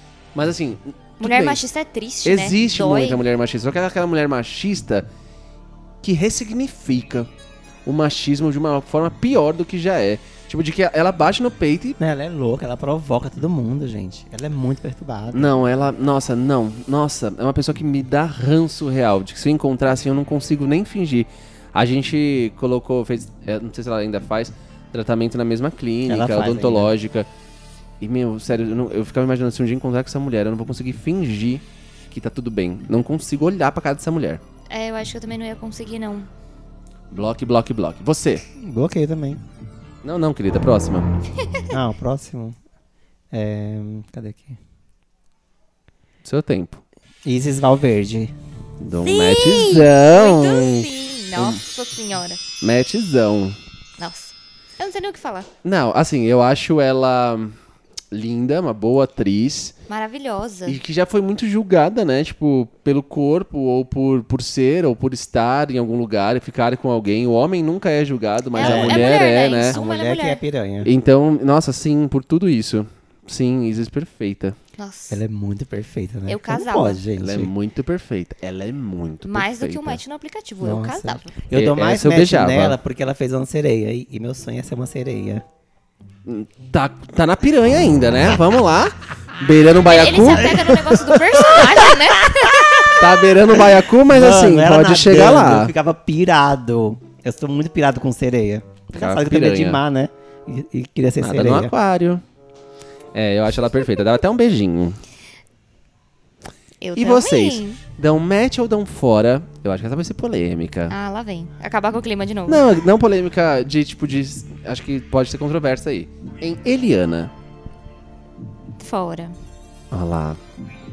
Mas assim, tudo Mulher bem. machista é triste, né? Existe Dói. muita mulher machista. Só que é aquela mulher machista que ressignifica o machismo de uma forma pior do que já é. Tipo, de que ela bate no peito e Né, Ela é louca, ela provoca todo mundo, gente. Ela é muito perturbada. Não, ela. Nossa, não. Nossa, é uma pessoa que me dá ranço real. De que se eu encontrar assim, eu não consigo nem fingir. A gente colocou, fez. é, Não sei se ela ainda faz, tratamento na mesma Ela clínica, faz odontológica. E, meu, sério, eu, não- eu ficava imaginando se um dia encontrar com essa mulher, eu não vou conseguir fingir que tá tudo bem. Não consigo olhar pra cara dessa mulher. É, eu acho que eu também não ia conseguir, não. Bloque, bloque, bloque. Você. Bloqueio também. Não, não, querida, próxima. Ah, o próximo. É. Cadê aqui? Seu tempo. Isis Valverde. Dou um matchzão. Muito sim. Nossa senhora. Matchzão. Nossa. Eu não sei nem o que falar. Não, assim, eu acho ela linda, uma boa atriz. Maravilhosa. E que já foi muito julgada, né? Tipo, pelo corpo, ou por, por ser, ou por estar em algum lugar, ficar com alguém. O homem nunca é julgado, mas É, a é mulher é, mulher, né? né? Isso. A Uma, ela é mulher que é mulher. piranha. Então, nossa, sim, por tudo isso. Sim, Isis é perfeita. Nossa. Ela é muito perfeita, né? Eu Como casava. Pode, gente. Ela é muito perfeita. Ela é muito Mais do que um perfeita. o match no aplicativo. Eu Nossa. casava. Eu dou E- mais essa eu match beijava. nela porque ela fez uma sereia. E, e meu sonho é ser uma sereia. Tá, tá na piranha ainda, né? Vamos lá. Beirando o Ele tá. baiacu. se apega no negócio do personagem, né? Tá beirando o baiacu, mas Mano, assim, ela pode nadando, chegar lá. Tá Eu ficava pirado. Eu sou muito pirado com sereia. Porque Ficava ela sabe que eu tenho medo de piranha. mar, né? E, e queria ser Nada no sereia. aquário. É, eu acho ela perfeita. Dava até um beijinho. Eu e também. vocês? Dão match ou dão fora? Eu acho que essa vai ser polêmica. Ah, lá vem. Acabar com o clima de novo. Não, não polêmica de tipo de. Acho que pode ser controversa aí. Em Eliana. Fora. Olha lá.